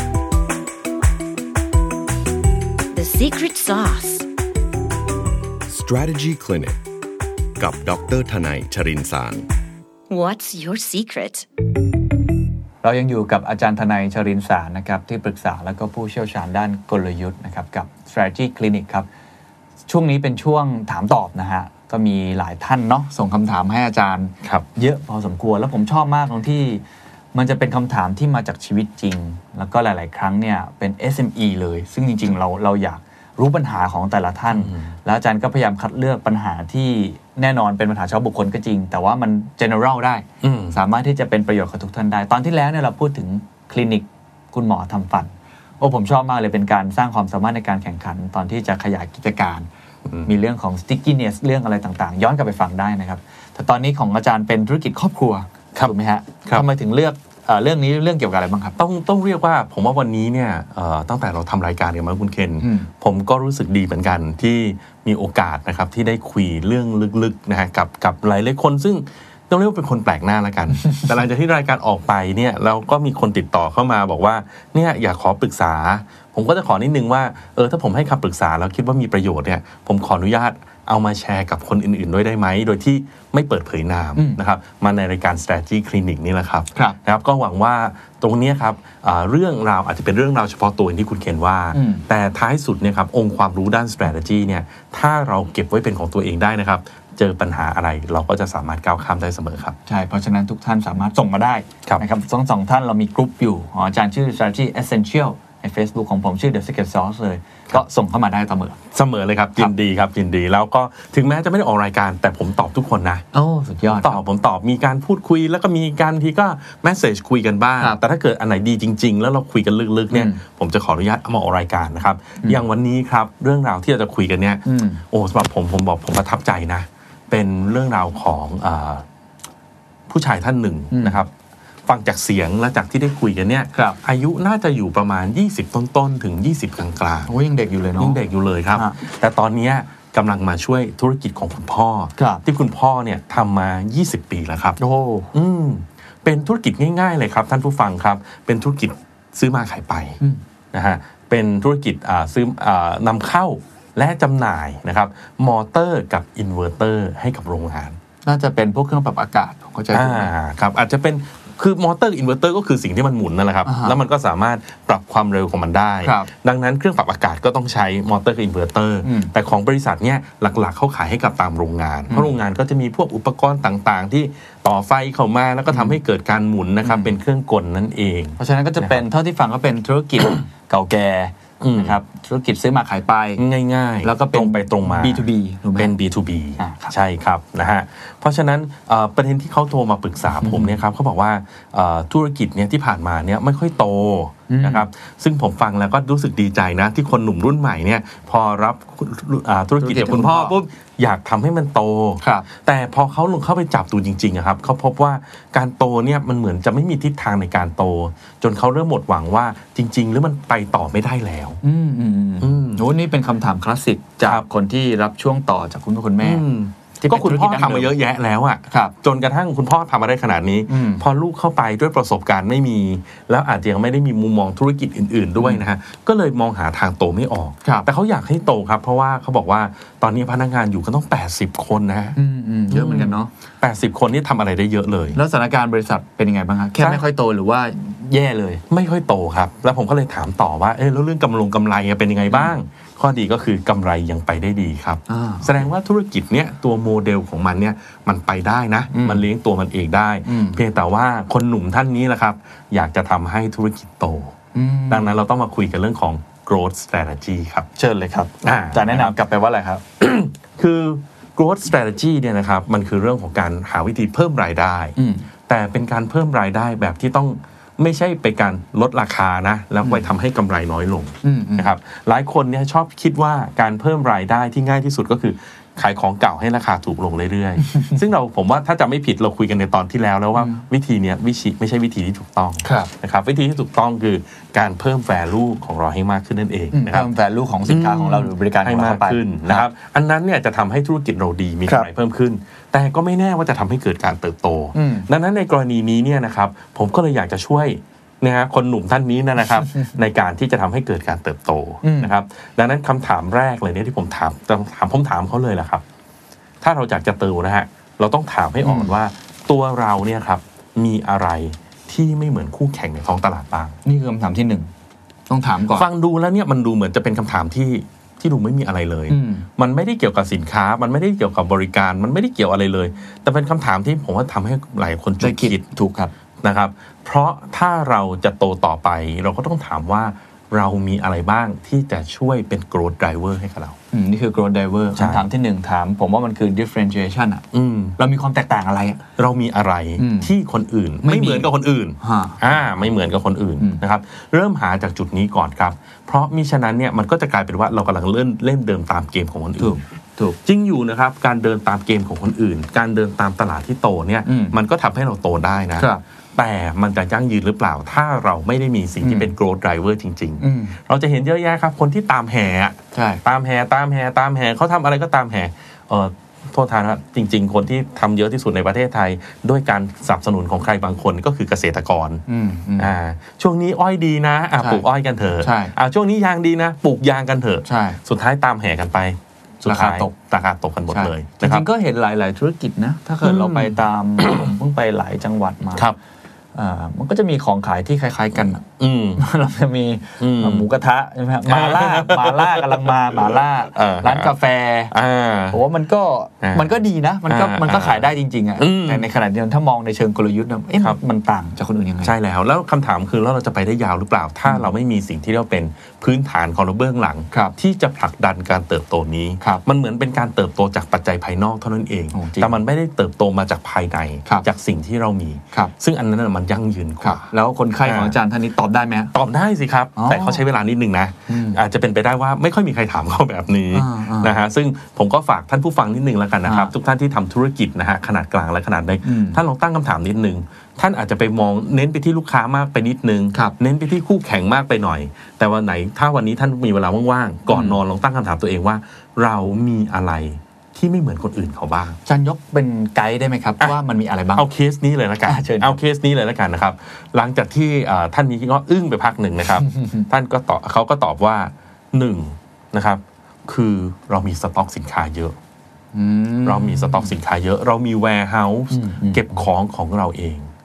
The secret sauce. Strategy Clinic กับดรทนายชรินสาร What's your secret? เรายังอยู่กับอาจารย์ทนายชรินสารนะครับที่ปรึกษาและก็ผู้เชี่ยวชาญด้านกลยุทธ์นะครับกับ strategy clinic ครับ ช่วงนี้เป็นช่วงถามตอบนะฮะ ก็มีหลายท่านเนาะส่งคำถามให้อาจารย์ ครับ เยอะพอสมควรแล้วผมชอบมากตรงที่ มันจะเป็นคำถามที่มาจากชีวิตจริง แล้วก็หลาย ๆ ครั้งเนี่ยเป็น SME เลย ซึ่งจริง ๆ เราเราอยากรู้ปัญหาของแต่ละท่าน แล้วอาจารย์ก็พยายามคัดเลือกปัญหาที่แน่นอนเป็นปัญหาเฉพาะบุคคลก็จริง แต่ว่ามัน general ได้ อืม สามารถที่จะเป็นประโยชน์กับทุกท่านได้ ตอนที่แล้วเนี่ยเราพูดถึงคลินิกคุณหมอทำฟัน โอ้ผมชอบมากเลยเป็นการสร้างความสามารถในการแข่งขัน ตอนที่จะขยายกิจการ มีเรื่องของ stickiness เรื่องอะไรต่างๆ ย้อนกลับไปฟังได้นะครับ แต่ตอนนี้ของอาจารย์เป็นธุรกิจครอบครัว ครับ ถูกไหมฮะ ครับ ทำไมถึงเลือกเอ่อเรื่องนี้เรื่องเกี่ยวกับอะไรบ้างครับ ต้องต้องเรียกว่าผมว่าวันนี้เนี่ยเอ่อตั้งแต่เราทำรายการกันมาคุณเคน อืม ผมก็รู้สึกดีเหมือนกันที่มีโอกาสนะครับที่ได้คุยเรื่องลึกๆนะฮะกับกับหลายหลายคน ซึ่งต้องเรียกว่าเป็นคนแปลกหน้าละกัน แต่หลังจากที่รายการออกไปเนี่ยเราก็มีคนติดต่อเข้ามาบอกว่าเนี่ยอยากขอปรึกษา ผมก็จะขอนิดนึงว่าเออถ้าผมให้คำปรึกษาแล้วคิดว่ามีประโยชน์เนี่ยผมขออนุญาตเอามาแชร์กับคนอื่นๆด้วยได้ไหมโดยที่ไม่เปิดเผยนาม อืม นะครับมาในรายการ strategy clinic นี่แหละครับ ครับ นะครับก็หวังว่าตรงเนี้ยครับอ่าเรื่องราวอาจจะเป็นเรื่องราวเฉพาะตัวอย่างที่คุณเคนว่า อืม แต่ท้ายสุดเนี่ยครับองค์ความรู้ด้าน strategy เนี่ยถ้าเราเก็บไว้เป็นของตัวเองได้นะครับ เจอปัญหาอะไรเราก็จะสามารถก้าวข้ามได้เสมอครับ ใช่ เพราะฉะนั้นทุกท่านสามารถส่งมาได้ ครับ นะครับทั้งสองท่านเรามีกลุ่มอยู่อ๋ออาจารย์ชื่อ strategy essential ใน Facebook ของผมชื่อ the secret sauce เลย คก็รับ ส่งเข้ามาได้เสมอ เสมอเลยครับยินดีครับยินดีแล้วก็ถึงแม้จะไม่ได้ออกรายการ แต่ผมตอบทุกคนนะ โอ้สุดยอด ตอบผมตอบมีการพูดคุย แล้วก็มีการบางทีก็แมสเซจคุยกันบ้าง ครับ แต่ถ้าเกิดอันไหนดีจริง ๆ แล้วเราคุยกันลึกๆเนี่ย อืม ผมจะขออนุญาตเอามาออกรายการนะครับอย่างวันนี้ครับเรื่องราวที่เราจะคุยกันเนี่ย อืม โอ้สำหรับผมผมบอกผมประทับใจนะ เป็นเรื่องราวของอาผู้ชายท่านหนึ่งนะครับ ฟังจากเสียงและจากที่ได้คุยกันเนี่ย ครับ อายุน่าจะอยู่ประมาณ 20 ต้นๆถึง 20 กลางๆ โอ้ยังเด็กอยู่เลยเนาะ ยังเด็กอยู่เลยครับ ฮะ แต่ตอนเนี้ยกำลังมาช่วยธุรกิจของคุณพ่อ ครับ ที่คุณพ่อเนี่ยทำมา 20 ปีแล้วครับ โอ้ อืมเป็นธุรกิจง่าย ๆ เลยครับ ท่านผู้ฟังครับ เป็นธุรกิจซื้อมาขายไป อืม นะฮะเป็นธุรกิจอ่าซื้ออานำเข้าและจำหน่ายนะครับมอเตอร์กับอินเวอร์เตอร์ให้กับโรงงาน น่าจะเป็นพวกเครื่องปรับอากาศผมเข้าใจถูกไหม อ่าครับอาจจะเป็นคือมอเตอร์อินเวอร์เตอร์ก็คือสิ่งที่มันหมุนนั่นแหละครับ อ่าฮะ แล้วมันก็สามารถปรับความเร็วของมันได้ ครับ ดังนั้นเครื่องปรับอากาศก็ต้องใช้มอเตอร์กับอินเวอร์เตอร์ อืม แต่ของบริษัทเนี่ยหลักๆ เขาขายให้กับตามโรงงาน เพราะโรงงานก็จะมีพวกอุปกรณ์ต่างๆ ที่ต่อไฟเข้ามาแล้วก็ทำให้เกิดการหมุนนะครับ อืม เป็นเครื่องกลนั่นเอง เพราะฉะนั้นก็จะเป็นเท่าที่ฟังก็เป็นธุรกิจ เก่าแก่ อืม นะครับธุรกิจซื้อมาขายไป ง่ายๆ แล้วก็เป็น ตรงไปตรงมา B2B ถูกไหม เป็น B2B อ่าครับ ใช่ครับนะฮะเพราะฉะนั้นเอ่อประเด็นที่เขาโทรมาปรึกษาผมเนี่ยครับเขาบอกว่าเอ่อธุรกิจเนี่ยที่ผ่านมาเนี่ยไม่ค่อยโต อืม นะครับซึ่งผมฟังแล้วก็รู้สึกดีใจนะ ที่คนหนุ่มรุ่นใหม่เนี่ยพอรับอ่าธุรกิจ ธุรกิจ จากคุณพ่อ จากคุณพ่อ ปุ๊บอยากทำให้มันโต ครับ แต่พอเขาลงเข้าไปจับดูจริงๆอะครับเขาพบว่าการโตเนี่ยมันเหมือนจะไม่มีทิศทางในการโต จนเขาเริ่มหมดหวังว่าจริง ๆ หรือมันไปต่อไม่ได้แล้ว อืมอืมอืม อืม โอ้นี่เป็นคำถามคลาสสิกจา ครั ก บ คนที่รับช่วงต่อจากคุณพ่อคุณแม่ อืม ที่เป็น ก็คุณพ่อ ธุรกิจดั้ง ทำ เดิ มาม เยอะแยะแล้วอะ ครับ จนกระทั่งคุณพ่อทำมาได้ขนาดนี้ อืม พอลูกเข้าไปด้วยประสบการณ์ไม่มี แล้วอาจจะยังไม่ได้มีมุมมองธุรกิจอื่น ๆ ด้วยนะฮะก็เลยมองหาทางโตไม่ออก ครับ แต่เขาอยากให้โตครับ เพราะว่าเขาบอกว่าตอนนี้พนักงานอยู่ก็ต้อง 80 คนนะฮะ อืมอืมเยอะเหมือนกันเนาะ 80 คนนี่ทำอะไรได้เยอะเลย แล้วสถานการณ์บริษัทเป็นยังไงบ้างครับแค่ ใช่ ไม่ค่อยโตหรือว่าแย่เลย ไม่ค่อยโตครับ แล้วผมก็เลยถามต่อว่าเออแล้วเรื่องกำลงกำไรอะเป็นยังไงบ้าง ข้อดีก็คือกำไรยังไปได้ดีครับ อ่า แสดงว่าธุรกิจเนี้ยตัวโมเดลของมันเนี่ยมันไปได้นะ อืม มันเลี้ยงตัวมันเองได้ อืม เพียงแต่ว่าคนหนุ่มท่านนี้แหละครับ อยากจะทำให้ธุรกิจโต อืม ดังนั้นเราต้องมาคุยกันเรื่องของ growth strategy ครับ เชิญเลยครับ อ่า จะแนะนำกลับไปว่าอะไรครับ คือ growth strategy เนี่ยนะครับมันคือเรื่องของการหาวิธีเพิ่มรายได้ อืม แต่เป็นการเพิ่มรายได้แบบที่ต้องไม่ใช่ไปการลดราคานะ แล้วไปทำให้กำไรน้อยลง อืมอืม นะครับหลายคนเนี่ยชอบคิดว่าการเพิ่มรายได้ที่ง่ายที่สุดก็คือ ขายของเก่าให้ราคาถูกลงเรื่อยๆ ซึ่งเราผมว่าถ้าจะไม่ผิดเราคุยกันในตอนที่แล้วแล้วว่าวิธีเนี้ยวิธีไม่ใช่วิธีที่ถูกต้อง ครับ นะครับวิธีที่ถูกต้องคือการเพิ่ม value ของเราให้มากขึ้นนั่นเอง อืม นะค เพิ่ รับ มแวลูของสินค้าของเราหรือบริการข ให้ องเรา มาก เข้าไป ขึ้นนะครับ อันนั้นเนี่ยจะทำให้ธุรกิจเราดีมี ครั กำ บ ไรเพิ่มขึ้น แต่ก็ไม่แน่ว่าจะทำให้เกิดการเติบโต อืม ดังนั้นในกรณีนี้เนี่ยนะครับผมก็เลยอยากจะช่วยนะฮะคนหนุ่มท่านนี้เนยนะครับ ในการที่จะทำให้เกิดการเติบโต อืม นะครับ ดังนั้นคำถามแรกเลยเนี่ยที่ผมถามถามผมถามเขาเลยแหละครับ ถ้าเราอยากจะเติบนะฮะเราต้องถามให้ออกว่า ตัวเราเนี่ยครับมีอะไรที่ไม่เหมือนคู่แข่งในท้องตลาดบ้าง นี่คือคำถามที่หนึ่งต้องถามก่อน ฟังดูแล้วเนี่ยมันดูเหมือนจะเป็นคำถามที่ที่ดูไม่มีอะไรเลย อืม มันไม่ได้เกี่ยวกับสินค้า มันไม่ได้เกี่ยวกับบริการ มันไม่ได้เกี่ยวอะไรเลย แต่เป็นคำถามที่ผมว่าทำให้หลายคนจุ ได้ ก คิด คิด ถูกครับ นะครับ เพราะถ้าเราจะโตต่อไป เราก็ต้องถามว่าเรามีอะไรบ้างที่จะช่วยเป็น growth driver ให้กับเรา อืมนี่คือ growth driver ใช่ คำถามที่หนึ่งถาม ผมว่ามันคือ differentiation อะ อืม เรามีความแตกต่างอะไรอะ เรามีอะไร อืม ที่คนอื่น ไม่ ไม่ มี เหมือนกับคนอื่น ฮะ อ่าไม่เหมือนกับคนอื่น อืม นะครับ เริ่มหาจากจุดนี้ก่อนครับ เพราะมิฉะนั้นเนี่ยมันก็จะกลายเป็นว่าเรากำลังเล่นเล่นเดิมตามเกมของคน ถู อื่น กถูก จริงอยู่นะครับ การเดินตามเกมของคนอื่น การเดินตามตลาดที่โตเนี่ย อืม มันก็ทำให้เราโตได้นะครับแต่มันจะยั่งยืนหรือเปล่า ถ้าเราไม่ได้มีสิ่ง อื ที่ ม เป็น growth driver จริง อืม ๆ เราจะเห็นเยอะแยะครับ คนที่ตามแห่อะ ใช่ ตามแห่ตามแห่ตามแห่เขาทำอะไรก็ตามแห่เออโทษทานครับจริง ๆ คนที่ทำเยอะที่สุดในประเทศไทย ด้วยการสนับสนุนของใครบางคนก็คือเกษตรกร อืมอืม อ่าช่วงนี้อ้อยดีนะอ่ะ ใช่ ปลูกอ้อยกันเถอะ ใช่ อ่าช่วงนี้ยางดีนะ ปลูกยางกันเถอะ ใช่ สุดท้ายตามแห่กันไปสุดท้รายคาตก ราคาตกกันหมด ใช่ เลย จ นะครับ ริงๆก็เห็นหลาย ๆ ธุรกิจนะ ถ้าเกิด อืม เราไปตาม ผมเพิ่งไปหลายจังหวัดมา ครับ เอ่อมันก็จะมีของขายที่คล้าย ๆ กันอะ อืม เราจะมี อืม หมูกระทะใช่ไหมฮะหมาล่าหมาล่ากำลังมาหมาล่า เออ ร้านกาแฟ อ่า ผมว่ามันก็ อ่ามั มันก็ดีนะ มันก็ อ่ามั มันก็ขายได้จริง ๆอ่ะ อืม แต่ในขณะเดียวกันถ้ามองในเชิงกลยุทธ์นะเอ๊ะ ครับ มันต่างจากคนอื่นยังไง ใช่แล้วแล้วคำถามคือแล้วเราจะไปได้ยาวหรือเปล่า ถ้าเราไม่มีสิ่งที่เรียกว่าเป็นพื้นฐานของระเบื้องหลัง ครับ ที่จะผลักดันการเติบโตนี้ ครับ มันเหมือนเป็นการเติบโตจากปัจจัยภายนอกเท่านั้นเอง โอ้จริง แต่มันไม่ได้เติบโตมาจากภายใน ครับ จากสิ่งที่เรามี ครับ ซึ่งอันนั้นนะมันยั่งยืนก ครั ว่า บ แล้วคนไข้ของอาจารย์ท่านนี้ตอบได้ไหมฮะ ตอบได้สิครับ อ๋อ แต่เขาใช้เวลานิดนึงนะ อืม อาจจะเป็นไปได้ว่าไม่ค่อยมีใครถามเขาแบบนี้ อ่าอ่าน นะฮะซึ่งผมก็ฝากท่านผู้ฟังนิดนึงแล้วกันนะครับ อ่า ทุกท่านที่ทำธุรกิจนะฮะขนาดกลางและขนาดเล็ก อืม ท่านลองตั้งคำถามนิดนึง ท่านอาจจะไปมองเน้นไปที่ลูกค้ามากไปนิดนึง ครับ เน้นไปที่คู่แข่งมากไปหน่อย แต่วันไหนถ้าวันนี้ท่านมีเวลาว่างๆก่อน อืม นอนลองตั้งคำถามตัวเองว่า เรามีอะไรที่ไม่เหมือนคนอื่นเขาบ้าง อาจารย์ยกเป็นไกด์ได้ไหมครับ ว่ามันมีอะไรบ้าง เอาเคสนี้เลยละกัน อ่ะเชิญครับ เอาเคสนี้เลยละกันนะครับ หลังจากที่เอ่อท่านนี้ก็อึ้งไปพักหนึ่ง นะครับ ท่านก็ตอบเขาก็ตอบว่าหนึ่งนะครับ คือเรามีสต็อกสินค้าเยอะ เรามีสต็อกสินค้าเยอะ เรามี warehouse อืมอืม เก็บของของเราเอง